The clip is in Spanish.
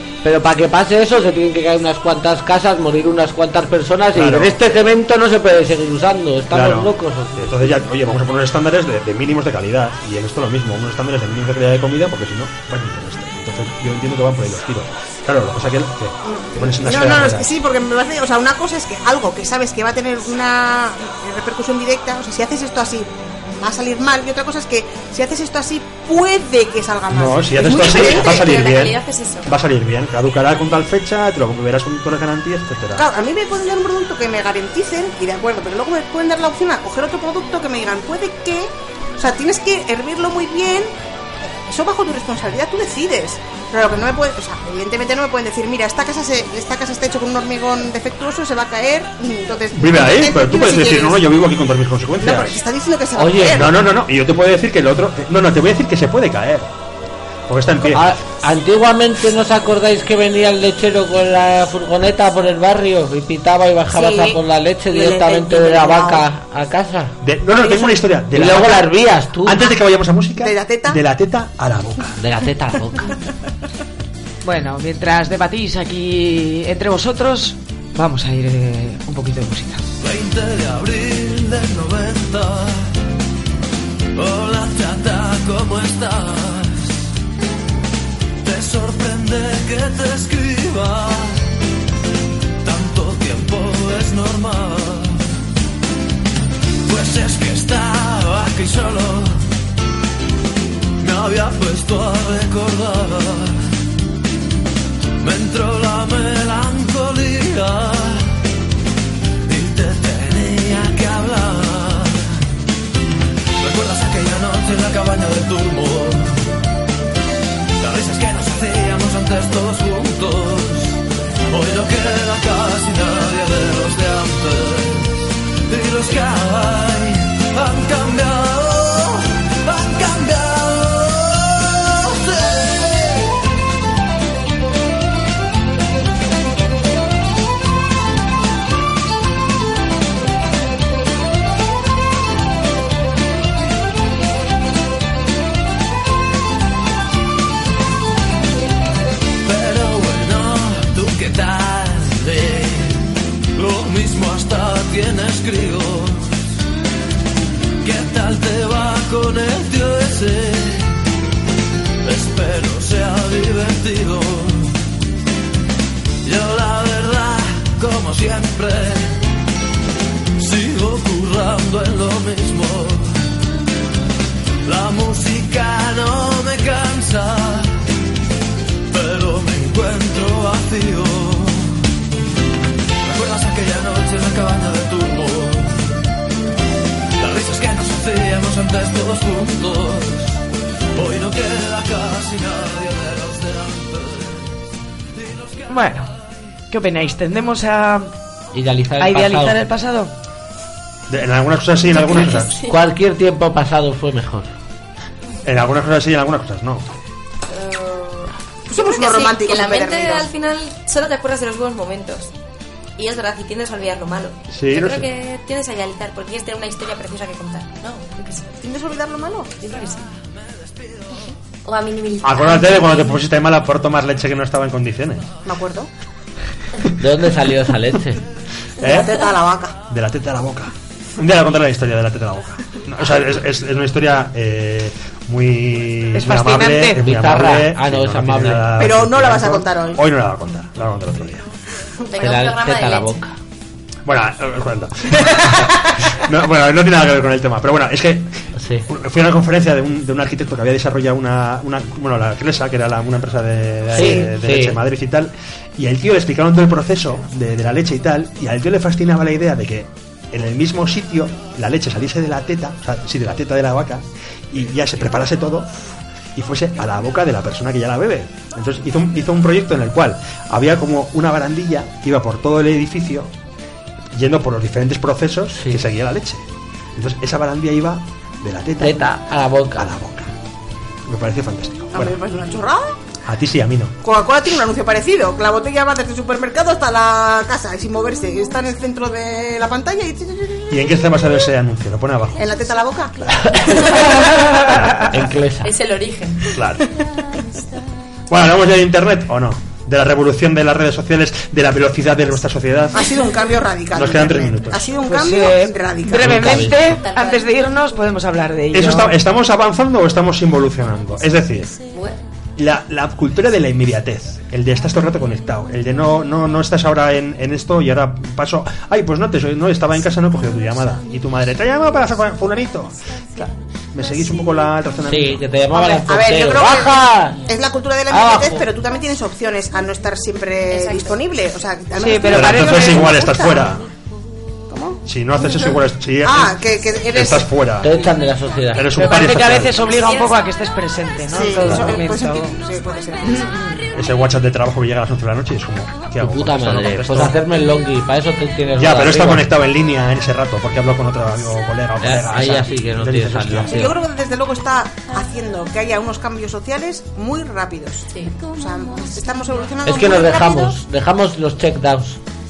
Pero para que pase eso se tienen que caer unas cuantas casas, morir unas cuantas personas Claro. y en este cemento no se puede seguir usando. Estamos Claro. locos. ¿o qué? Entonces ya, oye, vamos a poner estándares de, de mínimos de calidad. Y en esto lo mismo, unos estándares de mínimos de calidad de comida, porque si no, van a tener esto. Entonces yo entiendo que van por ahí los tiros. Claro, la cosa que, que pones unas No, no, no, es pegadas. que sí, porque me parece, o sea, una cosa es que algo que sabes que va a tener una repercusión directa, o sea, si haces esto así va a salir mal y otra cosa es que si haces esto así puede que salga mal. No, si Es haces muy esto así, diferente. va a salir pero la bien. calidad es eso. Va a salir bien. Caducará con tal fecha, te lo verás con todas las garantías, etcétera. Claro, a mí me pueden dar un producto que me garanticen y de acuerdo, pero luego me pueden dar la opción a coger otro producto que me digan, puede que O sea, tienes que hervirlo muy bien. Eso bajo tu responsabilidad tú decides. Pero lo que no me pueden, o sea, evidentemente no me pueden decir, mira, esta casa se, esta casa está hecha con un hormigón defectuoso, se va a caer, entonces. Vive ahí, entonces, pero tú si puedes decir, quieres. no, no, yo vivo aquí con todas mis No, pero te consecuencias. está diciendo que se va Oye, a caer. No, no, no, no. Y yo te puedo decir que el otro. eh, No, no, te voy a decir que se puede caer. Porque está en pie. Ah. A- Ah, antiguamente no os acordáis que venía el lechero con la furgoneta por el barrio y pitaba y bajaba Sí. a por la leche Y le- directamente y le de la daba. vaca a casa. De- no, no, tengo una historia. De y luego vaca- la hervías tú. Antes de que vayamos a música. De la teta. De la teta a la boca. De la teta a la boca. Bueno, mientras debatís aquí entre vosotros, vamos a ir eh, un poquito de música. 20 de abril del 90. Hola chata, ¿cómo estás? Te sorprende que te escriba. Tanto tiempo es normal. Pues es que estaba aquí solo. Me había puesto a recordar. Me entró la melancolía y te tenía que hablar. ¿Recuerdas aquella noche en la cabaña del turmo? Las risas que nos hacíamos antes todos juntos. Hoy no queda casi nadie de los de antes. Y los que hay han cambiado, han cambiado. sí. Pero bueno, ¿tú qué tal? Eh, Lo mismo hasta tienes crío. ¿Qué tal te va con el tío ese? Espero sea divertido. Yo la verdad, como siempre, sigo currando en lo mismo. La música no me cansa pero me encuentro vacío. ¿Recuerdas aquella noche en la cabaña del turbo? Las risas que nos hacíamos antes todos juntos. Hoy no queda casi nadie de los de antes. Y los que- Bueno, ¿qué opináis? ¿Tendemos a, Idealizar el a idealizar pasado. el pasado? De- en algunas cosas sí, en algunas cosas. Cualquier tiempo pasado fue mejor. En algunas cosas sí, en algunas cosas no. Pues somos Creo unos que sí, románticos. que la mente empedernidos. al final solo te acuerdas de los buenos momentos. Y es verdad, y tiendes a olvidar lo malo. Sí, Yo no creo sé. que tienes a idealizar porque tienes tener una historia preciosa que contar. No, yo qué sé. ¿Tiendes a olvidar lo malo? Yo creo que sí. O a minimizar. Acuérdate de cuando te pusiste mala por tomar leche que no estaba en condiciones. Me acuerdo. ¿De dónde salió esa leche? La ¿Eh? teta a la vaca. De la teta a la boca. Un día le contaré la historia de la teta a la boca. No, o sea, es, es- es una historia eh, muy, Es muy amable. fascinante. Es muy Bizarra. amable. Ah, no, es tiene amable. nada Pero no la sentimiento. vas a contar hoy. Hoy no la voy a contar, la voy a contar otro día. Venga, De un la programa teta de a la leche. boca. Bueno, eh, os cuento. No, bueno, no tiene nada que ver con el tema, pero bueno, es que Sí. fui a una conferencia de un, de un arquitecto que había desarrollado una, una bueno, la Cresa, que era la- una empresa de, de- Sí, de sí. leche en Madrid y tal, y al tío le explicaron todo el proceso de, de la leche y tal, y al tío le fascinaba la idea de que en el mismo sitio la leche saliese de la teta, o sea, sí, de la teta de la vaca, y ya se preparase todo y fuese a la boca de la persona que ya la bebe. Entonces hizo un, hizo un proyecto en el cual había como una barandilla que iba por todo el edificio yendo por los diferentes procesos Sí. que seguía la leche. Entonces esa barandilla iba de la teta, Teta a la boca. a la boca. Me pareció fantástico. A mí me Bueno, parece una chorrada. a ti sí, a mí no. Coca-Cola tiene un anuncio parecido. que La botella va desde el supermercado hasta la casa y sin moverse. y Está en el centro de la pantalla y. ¿Y en qué está basado ese anuncio? Lo pone abajo. En la teta a la boca. En Clesa. Es el origen. Claro. Bueno, ¿hablamos ya de internet o no? De la revolución de las redes sociales, de la velocidad de nuestra sociedad. Ha sido un cambio radical. Nos quedan tres Internet. minutos. Ha sido un Pues, cambio eh, radical. brevemente, Tal cual. antes de irnos, podemos hablar de ello. ¿Eso está- ¿Estamos avanzando o estamos involucionando? Es decir, Bueno, la, la cultura de la inmediatez, el de estás todo el rato conectado, el de no, no, no estás ahora en, en esto y ahora paso, ay, pues no te soy, no estaba en casa, no he cogido tu llamada. Y tu madre, te ha llamado para fu- fulanito. Claro, ¿Me seguís un poco la el razonamiento? Sí, que te llamaba Hombre, la a ver, yo creo ¡Baja! que es la cultura de la inmediatez, Abajo. pero tú también tienes opciones a no estar siempre Exacto. disponible. O sea, al menos Sí, pero tú Pero no parece entonces eres igual un estás puta. fuera. ¿Cómo? Si no haces eso, igual es- si Ah, haces- que, que eres. estás fuera. Te echan de la sociedad. Eres Me un paria parece que a social. veces obliga un poco a que estés presente, ¿no? Sí, En todo eso- momento. pues entiendo, sí, puede ser. Ese WhatsApp de trabajo que llega a las 11 de la noche y es como. ¿Qué Tu hago? puta Contesto, no madre. contesto. Pues hacerme el longi. Para eso tú tienes. Ya, lo pero de está arriba. conectado en línea en ese rato, porque hablo con otro amigo, colega o Ya, colega. ahí o sea, así que no te dices, tienes hostia. salida. Sí, Yo creo que desde luego está haciendo que haya unos cambios sociales muy rápidos. Sí. O sea, estamos evolucionando. Es que nos muy rápido. dejamos. Dejamos los checkdowns.